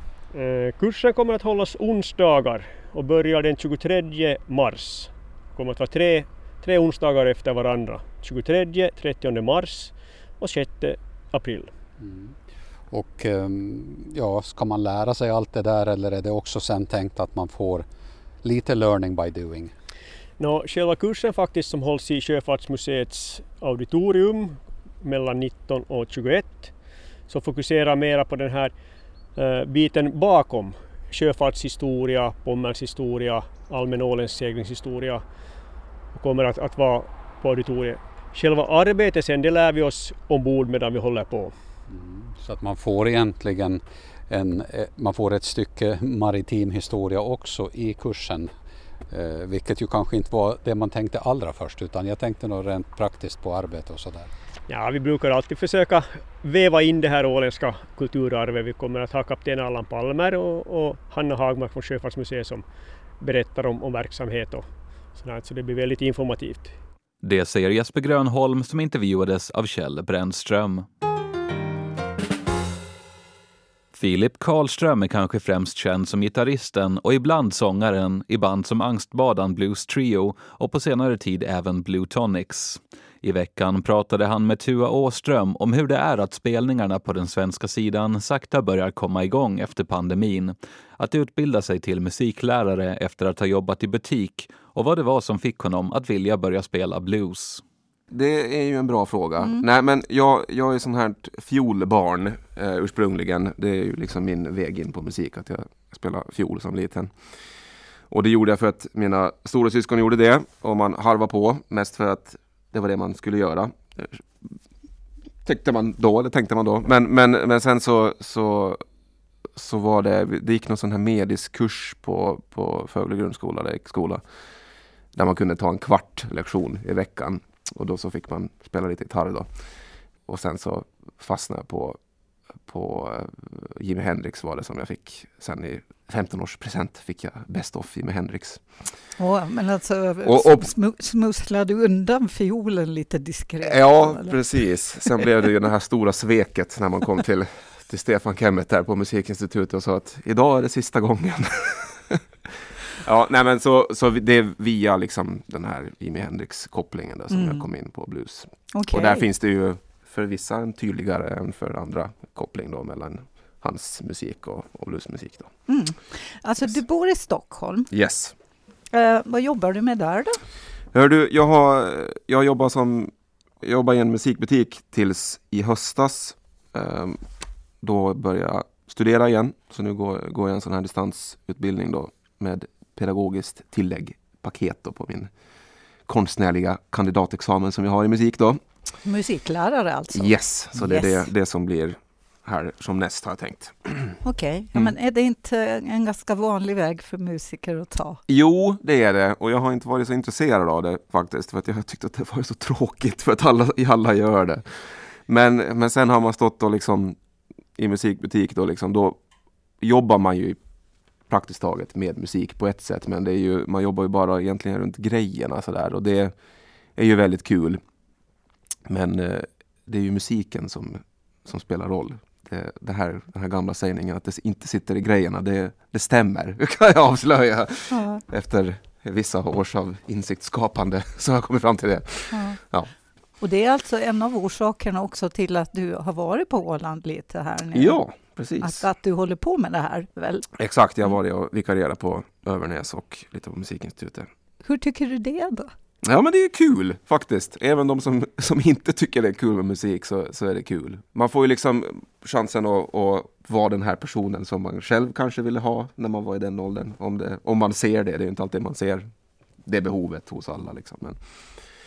Eh, kursen kommer att hållas onsdagar och börjar den 23 mars. Det kommer att vara tre, tre onsdagar efter varandra. 23, 30 mars och 6 april. Mm. Och ehm, ja, ska man lära sig allt det där eller är det också sen tänkt att man får lite learning by doing? No, själva kursen faktiskt som hålls i Sjöfartsmuseets auditorium mellan 19 och 21 så fokuserar mera på den här uh, biten bakom sjöfartshistoria, Pommerns historia, allmän ålensseglingshistoria och kommer att, att vara på auditoriet. Själva arbetet sen det lär vi oss ombord medan vi håller på. Mm, så att man får egentligen en, eh, man får ett stycke maritim historia också i kursen. Eh, vilket ju kanske inte var det man tänkte allra först utan jag tänkte nog rent praktiskt på arbete och sådär. Ja, vi brukar alltid försöka väva in det här åländska kulturarvet. Vi kommer att ha kapten Allan Palmer och, och Hanna Hagmark från Sjöfartsmuseet som berättar om, om verksamhet och sådär, så det blir väldigt informativt. Det säger Jesper Grönholm som intervjuades av Kjell Brännström. Filip Karlström är kanske främst känd som gitarristen och ibland sångaren i band som Angstbadan Blues Trio och på senare tid även Blue Tonics. I veckan pratade han med Tua Åström om hur det är att spelningarna på den svenska sidan sakta börjar komma igång efter pandemin, att utbilda sig till musiklärare efter att ha jobbat i butik och vad det var som fick honom att vilja börja spela blues. Det är ju en bra fråga. Mm. Nej men jag, jag är sån här fiolbarn eh, ursprungligen. Det är ju liksom min väg in på musik, att jag spelade fiol som liten. Och det gjorde jag för att mina stora syskon gjorde det och man harvade på mest för att det var det man skulle göra. Tänkte man då, eller tänkte man då. Men, men, men sen så, så, så var det, det gick någon sån här mediskurs på, på Fövle grundskola, eller skola. Där man kunde ta en kvart lektion i veckan. Och då så fick man spela lite gitarr då. Och sen så fastnade jag på, på uh, Jimi Hendrix var det som jag fick sen i 15-årspresent fick jag Best of Jimi Hendrix. Oh, men alltså och, och, smusslade du undan fiolen lite diskret? Ja, eller? precis. Sen blev det ju det här stora sveket när man kom till, till Stefan Kemmet där på Musikinstitutet och sa att idag är det sista gången. ja, nej men så, så det är via liksom den här Jimi Hendrix-kopplingen som mm. jag kom in på blues. Okay. Och där finns det ju för vissa en tydligare än för andra koppling då mellan hans musik och, och bluesmusik. Då. Mm. Alltså yes. du bor i Stockholm. Yes. Eh, vad jobbar du med där då? Hör du, jag, har, jag jobbar som jobbar i en musikbutik tills i höstas. Eh, då började jag studera igen. Så nu går, går jag en sån här distansutbildning då med pedagogiskt tillägg, paket då på min konstnärliga kandidatexamen som jag har i musik då. Musiklärare alltså? Yes, så det är det, det som blir här som näst har jag tänkt. Okej, okay. ja, mm. men är det inte en ganska vanlig väg för musiker att ta? Jo, det är det och jag har inte varit så intresserad av det faktiskt för att jag har tyckt att det var så tråkigt för att alla, alla gör det. Men, men sen har man stått och liksom i musikbutik då liksom, då jobbar man ju praktiskt taget med musik på ett sätt men det är ju, man jobbar ju bara egentligen runt grejerna sådär och det är ju väldigt kul. Men eh, det är ju musiken som, som spelar roll det, det, här, den här gamla sägningen att det inte sitter i grejerna, det, det stämmer, kan jag avslöja. Ja. Efter vissa års av insiktsskapande så har jag kommit fram till det. Ja. ja. Och det är alltså en av orsakerna också till att du har varit på Åland lite här nu? Ja, precis. Att, att du håller på med det här väl? Exakt, jag har varit och vikarierat på Övernäs och lite på Musikinstitutet. Hur tycker du det då? Ja men det är kul faktiskt. Även de som, som inte tycker det är kul med musik så, så är det kul. Man får ju liksom chansen att, att vara den här personen som man själv kanske ville ha när man var i den åldern. Om, det, om man ser det, det är inte alltid man ser det behovet hos alla. Liksom. Men,